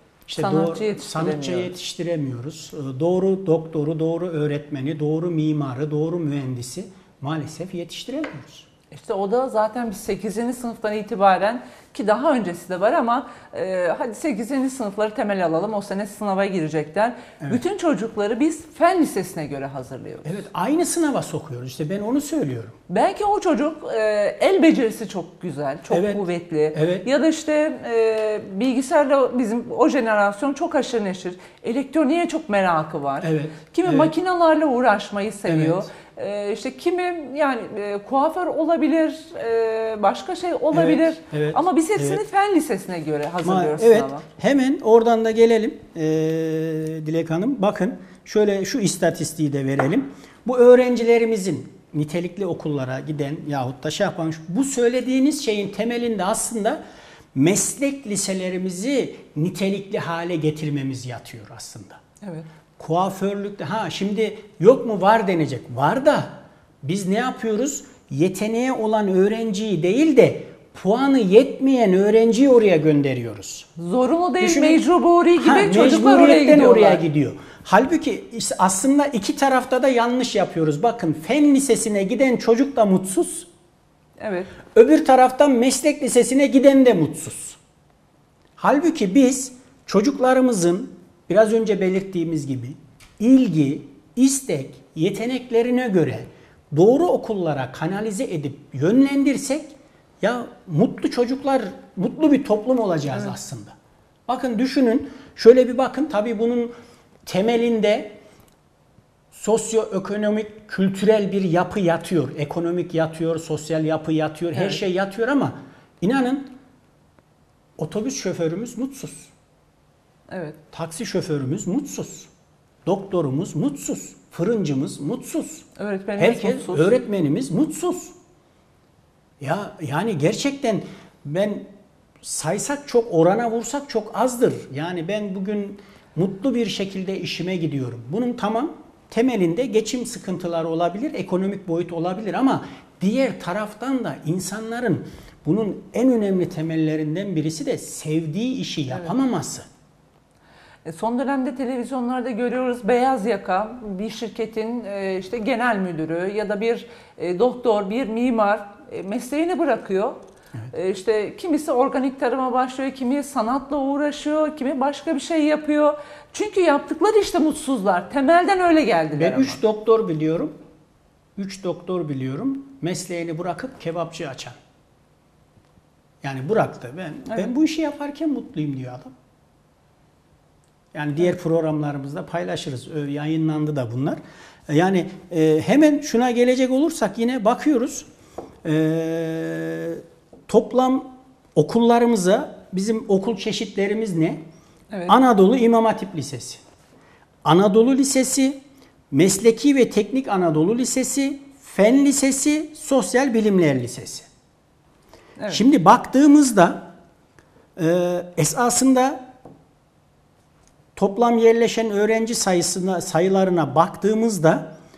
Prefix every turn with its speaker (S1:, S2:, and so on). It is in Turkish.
S1: İşte
S2: Sanatçı
S1: doğru,
S2: yetiştiremiyoruz.
S1: sanatçı yetiştiremiyoruz. Doğru doktoru, doğru öğretmeni, doğru mimarı, doğru mühendisi maalesef yetiştiremiyoruz.
S2: İşte o da zaten biz 8. sınıftan itibaren ki daha öncesi de var ama e, hadi 8. sınıfları temel alalım o sene sınava girecekler.
S1: Evet.
S2: Bütün çocukları biz fen lisesine göre hazırlıyoruz.
S1: Evet aynı sınava sokuyoruz. İşte ben onu söylüyorum.
S2: Belki o çocuk e, el becerisi çok güzel, çok
S1: Evet.
S2: kuvvetli.
S1: Evet.
S2: Ya da işte e, bilgisayarla bizim o jenerasyon çok aşırı neşir. Elektroniğe çok merakı var.
S1: Evet.
S2: Kimi
S1: Evet.
S2: makinalarla uğraşmayı seviyor.
S1: Evet.
S2: E, işte kimi yani e, kuaför olabilir, e, başka şey olabilir.
S1: Evet, evet,
S2: Ama biz hepsini
S1: evet.
S2: fen lisesine göre
S1: Ma-
S2: hazırlıyoruz
S1: evet
S2: sınava.
S1: hemen oradan da gelelim ee, Dilek Hanım. Bakın şöyle şu istatistiği de verelim. Bu öğrencilerimizin nitelikli okullara giden yahut da şey yapan bu söylediğiniz şeyin temelinde aslında meslek liselerimizi nitelikli hale getirmemiz yatıyor aslında.
S2: Evet.
S1: Kuaförlükte ha şimdi yok mu var denecek. Var da biz ne yapıyoruz? Yeteneğe olan öğrenciyi değil de puanı yetmeyen öğrenciyi oraya gönderiyoruz.
S2: Zorunlu değil,
S1: Düşünün-
S2: mecburi gibi
S1: Ha,
S2: çocuklar oraya gidiyorlar.
S1: oraya gidiyor. Halbuki işte aslında iki tarafta da yanlış yapıyoruz. Bakın fen lisesine giden çocuk da mutsuz.
S2: Evet.
S1: Öbür taraftan meslek lisesine giden de mutsuz. Halbuki biz çocuklarımızın biraz önce belirttiğimiz gibi ilgi, istek, yeteneklerine göre doğru okullara kanalize edip yönlendirsek ya mutlu çocuklar, mutlu bir toplum olacağız aslında. Bakın düşünün, şöyle bir bakın tabii bunun temelinde sosyoekonomik, kültürel bir yapı yatıyor. Ekonomik yatıyor, sosyal yapı yatıyor, her
S2: Evet.
S1: şey yatıyor ama inanın otobüs şoförümüz mutsuz.
S2: Evet.
S1: Taksi şoförümüz mutsuz. Doktorumuz mutsuz. Fırıncımız mutsuz.
S2: Öğretmenimiz
S1: Herkes
S2: mutsuz.
S1: öğretmenimiz mutsuz. Ya yani gerçekten ben saysak çok orana vursak çok azdır. Yani ben bugün mutlu bir şekilde işime gidiyorum. Bunun tamam temelinde geçim sıkıntıları olabilir, ekonomik boyut olabilir ama diğer taraftan da insanların bunun en önemli temellerinden birisi de sevdiği işi yapamaması.
S2: E, Son dönemde televizyonlarda görüyoruz beyaz yaka bir şirketin e, işte genel müdürü ya da bir e, doktor, bir mimar e, mesleğini bırakıyor. E, İşte kimisi organik tarıma başlıyor, kimi sanatla uğraşıyor, kimi başka bir şey yapıyor. Çünkü yaptıkları işte mutsuzlar. Temelden öyle geldiler
S1: Ben
S2: ama.
S1: 3 doktor biliyorum. 3 doktor biliyorum. Mesleğini bırakıp kebapçı açan. Yani bıraktı. Ben
S2: Evet.
S1: ben bu işi yaparken mutluyum diyor adam. Yani diğer programlarımızda paylaşırız. Yayınlandı da bunlar. Yani e, hemen şuna gelecek olursak yine bakıyoruz. E, toplam okullarımıza bizim okul çeşitlerimiz ne?
S2: Evet.
S1: Anadolu İmam Hatip Lisesi. Anadolu Lisesi, Mesleki ve Teknik Anadolu Lisesi, Fen Lisesi, Sosyal Bilimler Lisesi.
S2: Evet.
S1: Şimdi baktığımızda e, esasında toplam yerleşen öğrenci sayısına sayılarına baktığımızda